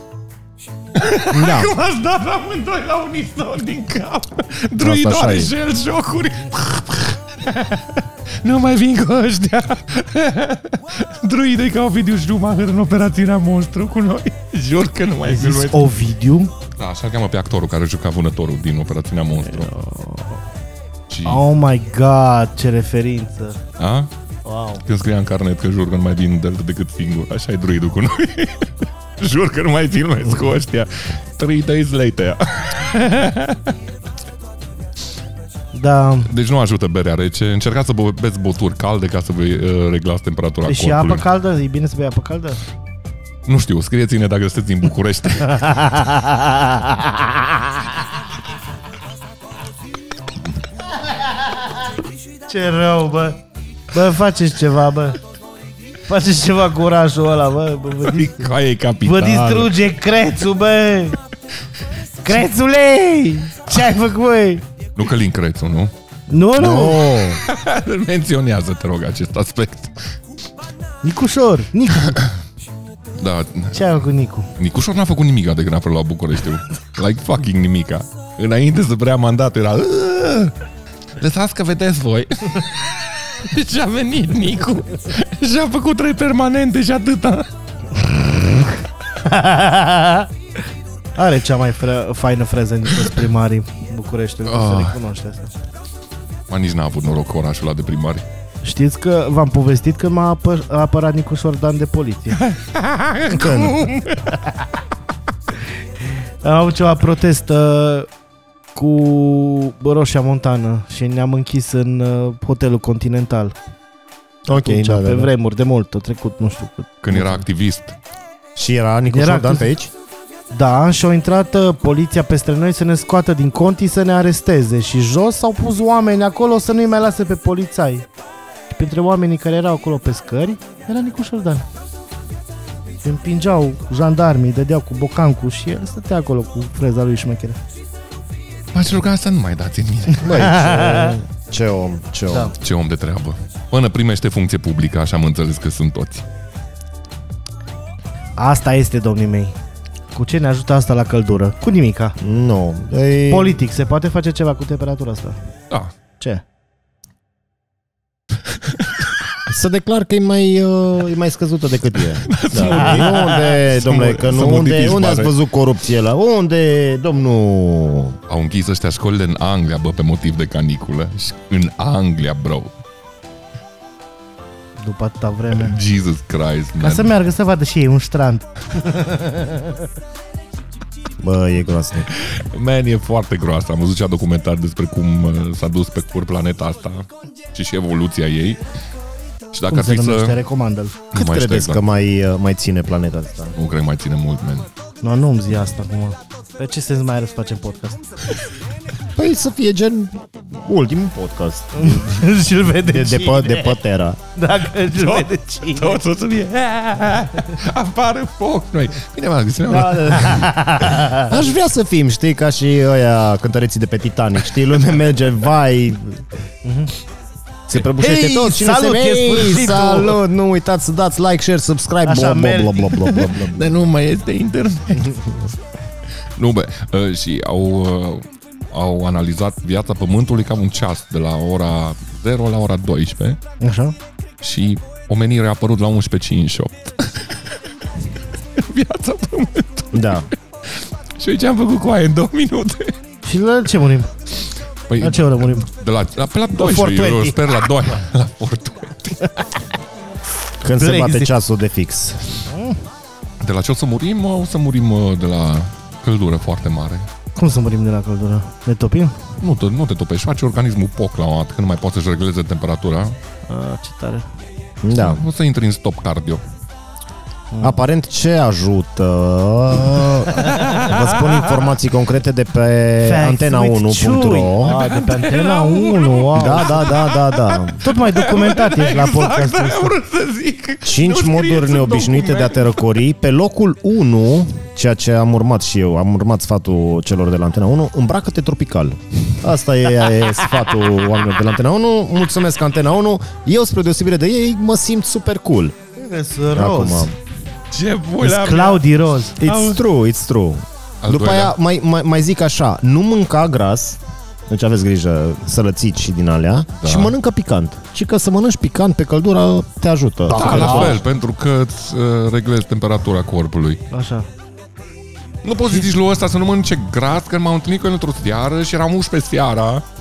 Da. V-ați dat amândoi la un istor din cap. așa e. jel, jocuri. nu mai vin cu ăștia. Druidei ca Ovidiu Schumacher în operațiunea monstru cu noi. Jur că nu mai filmez. Ovidiu? Da, așa cheamă pe actorul care juca vânătorul din operațiunea monstru. Și, Oh my god, ce referință. a? Wow. Când scria în carnet că jur că nu mai vin del decât singur. Așa e druidul cu noi. jur că nu mai filmez cu ăștia. Three days later. Da, Deci nu ajută berea rece. Încercați să bă- beți băuturi calde ca să vă uh, reglați temperatura deci și apă corpului. caldă? E bine să bei apă caldă? Nu știu, scrieți-ne dacă sunteți din București. Ce rău, bă. Bă, faceți ceva, bă. Faceți ceva cu orașul ăla, bă. Bă, bă, dis- Ca Adică e bă capital. distruge crețul, bă. Crețule! Ce ai făcut, băi? Nu că Lin Crețu, nu? Nu, nu. Oh, Menționează, te rog, acest aspect. Nicușor, Nicu. Da, Ce ai făcut, Nicu? Nicușor n-a făcut nimica de când a preluat Bucureștiul. Like fucking nimica. Înainte să prea mandatul era... "Aaah, Lăsați că vedeți voi. și a venit Nicu. Și a făcut trei permanente și atâta. Are cea mai fre- faină freză din toți primarii Bucureștiului, oh. să Ah. recunoști asta. Ma nici n-a avut noroc cu orașul ăla de primari. Știți că v-am povestit că m-a apă- a apărat Nicușor Dan de poliție. Cum? Am avut ceva protest uh, cu Roșia Montană și ne-am închis în uh, hotelul Continental. ok, Atunci, da, pe da, da. vremuri de mult, a trecut, nu știu cât. Când era activist. Și era Nicu Era era Șordan cât- pe aici? Da, și au intrat uh, poliția peste noi să ne scoată din conti să ne aresteze și jos s-au pus oameni acolo să nu-i mai lase pe polițai. Și printre oamenii care erau acolo pe scări era Nicu Șordan. Se împingeau jandarmii, dădeau cu bocancul și el stătea acolo cu freza lui șmecheră. M-aș ruga să nu mai dați în mine. Băi, ce, ce om, ce om. Da. Ce om de treabă. Până primește funcție publică, așa am înțeles că sunt toți. Asta este, domnii mei. Cu ce ne ajută asta la căldură? Cu nimica. Nu. E... Politic, se poate face ceva cu temperatura asta? Da. Ce? Să declar că e mai, uh, e mai scăzută decât e. Da. Nu unde, domnule, că să nu, mă unde, ridici unde ați mare. văzut corupție la? Unde, domnul? Au închis ăștia școlile în Anglia, bă, pe motiv de caniculă. Și În Anglia, bro. După atâta vreme. Jesus Christ, Ca man. să meargă să vadă și ei un strand. Bă, e groasnic. Man, e foarte groasă. Am văzut cea documentar despre cum uh, s-a dus pe cur planeta asta și și evoluția ei. Și dacă Cum ar se fi să... numește? Recomandă-l. Nu Cât mai știu credeți că exact. mai, uh, mai ține planeta asta? Nu cred că mai ține mult, man. Nu, nu-mi zi asta acum. Pe ce sens mai are să facem podcast? Păi să fie gen ultimul podcast. și-l vede De, de, pe, de pe Terra. Dacă îl vede cine. Tot o să fie... Afară foc noi. Bine, mă, gândeam la- Aș vrea să fim, știi, ca și ăia cântăreții de pe Titanic, știi, lumea merge, vai, se prăbușește Hei, tot, cine salut, se e Hei, sfârșitul! salut, nu uitați să dați like, share, subscribe, Așa bla, bla, merg. bla, bla, bla, bla, bla. Dar nu mai este internet. Nu, bă, uh, și au, uh, au analizat viața Pământului ca un ceas, de la ora 0 la ora 12 Așa? și omenirea a apărut la 11.58. viața Pământului. Da. Și aici am făcut cu aia în două minute. Și la ce murim? Păi, La ce oră murim? de la, la, pe la 12, eu 420. sper la 2. La 420. Când se Crazy. bate ceasul de fix. De la ce o să murim? O să murim uh, de la căldură foarte mare. Cum să murim de la căldură? Ne topim? Nu te, nu te topești, face organismul poc la un moment dat, când nu mai poate să-și regleze temperatura. Ah, ce tare. Da. O să intri în stop cardio. Aparent ce ajută? Vă spun informații concrete de pe Facts with antena1.ro. Ciui. Ah, de pe Antena 1, wow. Exact, Da, da, da, da, da. Tot mai documentat ești la podcastul ăsta. vrut să zic. 5 moduri neobișnuite de a te răcori. Pe locul 1, ceea ce am urmat și eu, am urmat sfatul celor de la Antena 1, îmbracă-te tropical. Asta e, e sfatul oamenilor de la Antena 1. Mulțumesc Antena 1. Eu, spre deosebire de ei, mă simt super cool. Sunt roz. Acum. Ce Sunt bulea Claudi Roz. It's true, it's true. Al După doilea. aia mai, mai, mai zic așa, nu mânca gras, deci aveți grijă sălățiți și din alea, Da. da. și mănâncă picant. Și că să mănânci picant pe căldură te ajută. Da, la fel, pentru că îți uh, reglezi temperatura corpului. Așa. Nu poți să zici lui ăsta să nu mănânce gras, că m-am întâlnit cu el într-o seară și eram 11 seara